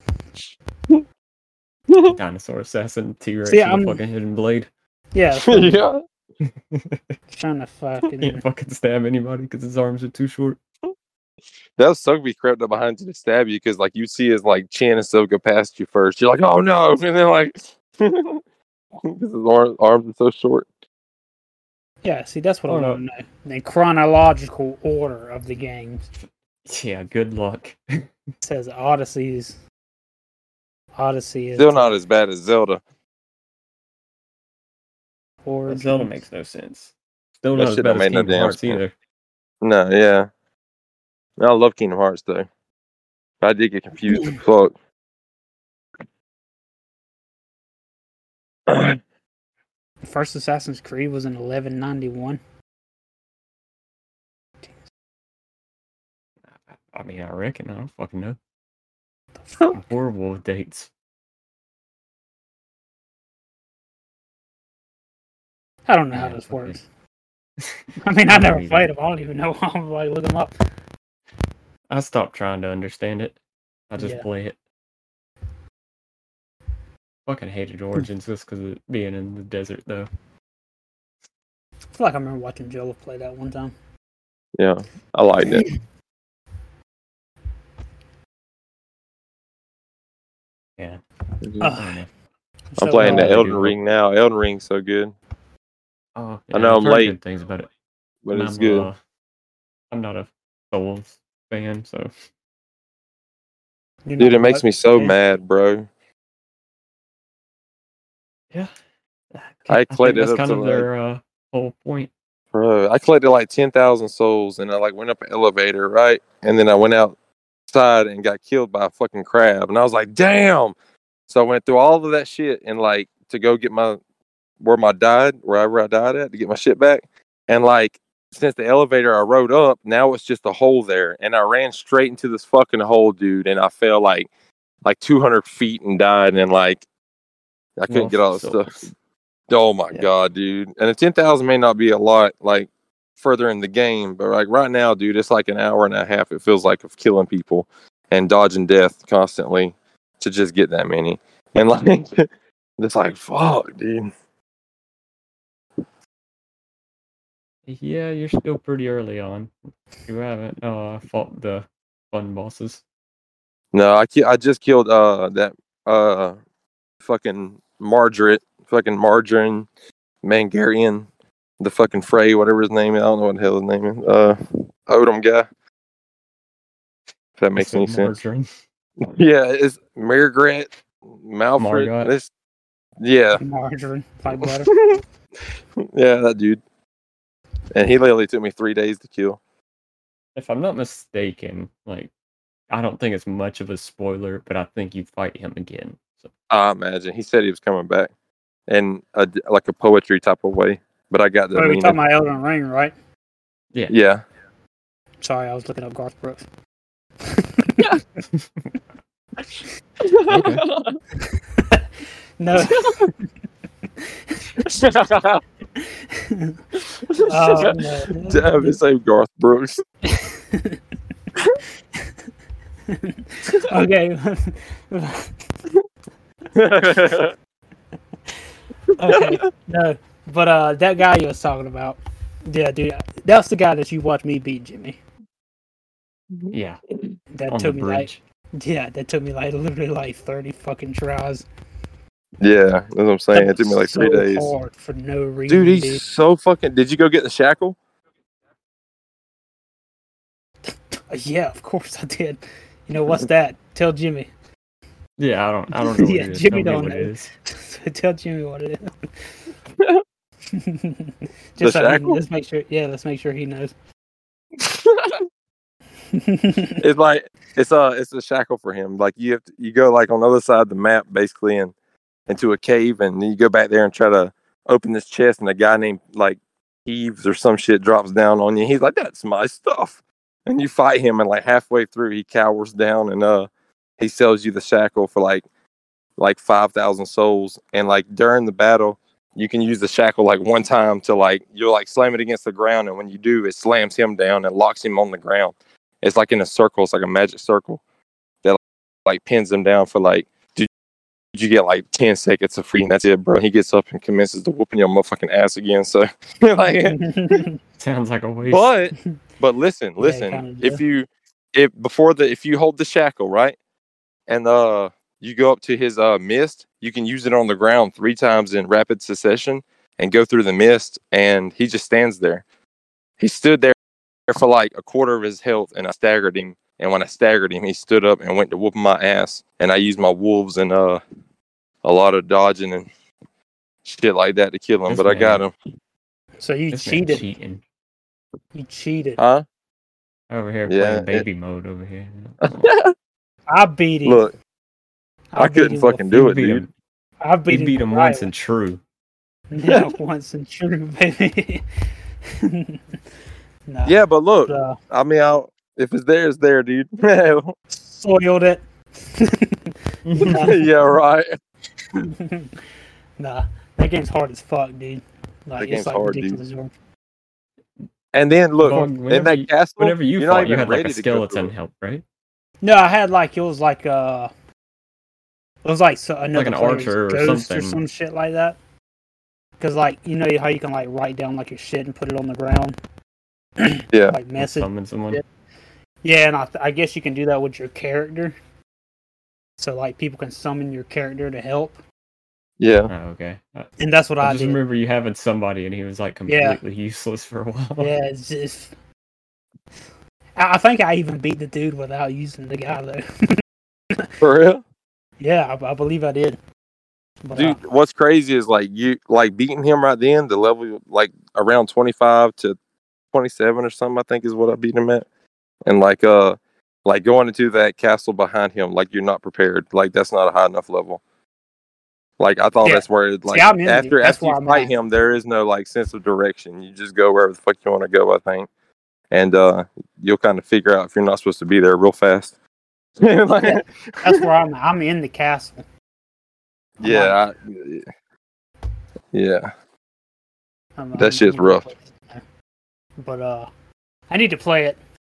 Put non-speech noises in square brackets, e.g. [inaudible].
Dinosaur assassin, T Rex, See, with I'm- a fucking hidden blade. Yeah, yeah. trying to fucking Can't fucking stab anybody because his arms are too short. That would suck if he crept up behind you to stab you because, like, you see his like chin and stuff go past you first. You're like, oh no, [laughs] and then like, because his arm, arms are so short. yeah. See, that's what I Oh, want no. to know. The chronological order of the games Yeah, good luck. It says Odyssey's Odyssey is Still not as bad as Zelda. origin. Zelda makes no sense. Still That not as shit bad don't as make no Kingdom damn Hearts sense. either. No, yeah. I love Kingdom Hearts though. I did get confused. as fuck. [clears throat] First Assassin's Creed was in 1191. I mean, I reckon. I don't fucking know. The fuck? Oh. I'm horrible with dates. I don't know how Yeah, this okay. works. [laughs] I mean, I don't never either. played them. I don't even know. [laughs] I'm like, look them up. I stopped trying to understand it. I just Yeah. play it. Fucking hated Origins just because of being in the desert, though. I feel like I remember watching Joel play that one time. yeah, I liked it. Yeah. Uh, I don't know. Mm-hmm. I'm so uh, playing glad- the glad you Elden do. Ring now. Elden Ring's so good, Oh, know I've I'm heard late, good Things about it, but and it's I'm, good. uh, I'm not a Souls fan, so You're Dude, not it makes what? me so Yeah. mad, bro. yeah. I played think it That's up kind to, of like- their uh, whole point. Bro, I collected like ten thousand souls, and I like went up an elevator, right? And then I went outside and got killed by a fucking crab, and I was like, "Damn!" So I went through all of that shit, and like to go get my where my died, wherever I died at, to get my shit back. And like since the elevator I rode up, now it's just a hole there, and I ran straight into this fucking hole, dude, and I fell like like two hundred feet and died, and like I couldn't get all Lost this stuff. Souls. Oh my Yeah. god, dude! And the ten thousand may not be a lot, like further in the game, but like right now, dude, it's like an hour and a half. It feels like of killing people and dodging death constantly to just get that many. And [laughs] like, it's like fuck, dude. Yeah, you're still pretty early on. You haven't uh, fought the fun bosses. No, I ki- I just killed uh that uh fucking Margaret, fucking Margarine Mangarian, the fucking Frey, whatever his name. is. I don't know what the hell his name is. Uh, Odom guy. If that makes Except any sense. Margarine. Yeah, it's Margaret, Malfred. Margot. This, yeah, Margarine, [laughs] like butter. yeah, that dude. And he literally took me three days to kill. if I'm not mistaken, like I don't think it's much of a spoiler, but I think you fight him again. So I imagine he said he was coming back, in a, d- like a poetry type of way. But I got the Wait, we meaning. talking about Elden Ring, right? yeah, [laughs] Sorry, I was looking up Garth Brooks. [laughs] [laughs] No. [laughs] Oh, no. [laughs] damn, it saved Garth [laughs] Brooks. okay. [laughs] yeah, okay. No. But uh that guy you was talking about. Yeah, dude. That's the guy that you watched me beat Jimmy. yeah, That on the took me like bridge. yeah, that took me like literally like thirty fucking tries. that's what I'm saying. It took me like three So days. Hard for no reason. Dude, Dude, he's so fucking. Did you go get [laughs] the shackle? Uh, Yeah, of course I did. You know what's that? Tell Jimmy. [laughs] Yeah, I don't, I don't know. What Yeah, it is. Jimmy Tell don't me what it know. is. Tell Jimmy what it is. [laughs] The Just so he, shackle? let's make sure. Yeah, let's make sure he knows. [laughs] it's like it's a it's a shackle for him. Like you have to, you go like on the other side of the map basically and into a cave and then you go back there and try to open this chest and a guy named like heaves or some shit drops down on you. He's like, "That's my stuff," and you fight him, and like halfway through, he cowers down and uh, he sells you the shackle for like like five thousand souls, and like during the battle. You can use the shackle like one time to like you'll like slam it against the ground, and when you do, it slams him down and locks him on the ground. It's like in a circle. It's like a magic circle that like pins him down for like you get like 10 seconds of free and that's it, bro. He gets up and commences to whooping your motherfucking ass again. So, [laughs] like, Sounds like a waste. but, but listen, listen, kinda, if you, if before the, if you hold the shackle, right? And, uh, you go up to his, uh, mist, you can use it on the ground three times in rapid succession and go through the mist. And he just stands there. He stood there for like a quarter of his health and I staggered him. And when I staggered him, he stood up and went to whooping my ass. And I used my wolves and, uh, a lot of dodging and shit like that to kill him, This but I got him. [laughs] so you This man cheated. cheating You cheated. Huh? over here Yeah, it- playing baby mode over here. I beat him. Look, I, I beat couldn't him with- fucking [laughs] do You it, beat dude. him. I You beat him, beat him right. once and true. yeah, [laughs] once and true, baby. [laughs] no, Yeah, but look, uh, I mean, I'll, if it's there, it's there, dude. [laughs] yeah, soiled it. [laughs] right. nah, that game's hard as fuck, dude. Like, That it's game's like hard, dude. ridiculous. hard. And then look, Well, in whenever that you- castle, Whenever you you're not fought, you even had like a ready to go through skeleton it. help, right? No, I had like it was like uh, it was like so, another an player's archer or ghost or something. some shit like that. Cause like you know how you can like write down like your shit and put it on the ground. [clears throat] Yeah. Like message. Summon someone. Yeah. Yeah, and I, th- I guess you can do that with your character. So like people can summon your character to help, yeah, Oh, okay. I, and that's what I I, just did. remember you having somebody, and he was like Yeah. completely useless for a while. Yeah, it's just. I I think I even beat the dude without using the guy though. [laughs] for real, yeah, I, I believe I did. But, uh, dude. What's crazy is like you like beating him right then. The level like around twenty five to twenty seven or something, I think is what I beat him at. And like uh, like going into that castle behind him, like you're not prepared. Like that's not a high enough level. Like I thought Yeah. that's where like I'm in it. after That's after where you I'm fight at. him, there is no like sense of direction. You just go wherever the fuck you want to go, I think, and uh you'll kind of figure out if you're not supposed to be there real fast. [laughs] Like, Yeah. that's where I'm. at. I'm in the castle. I'm like, yeah, I- yeah. I'm- That I'm- shit's I'm- rough. But uh, I need to play it.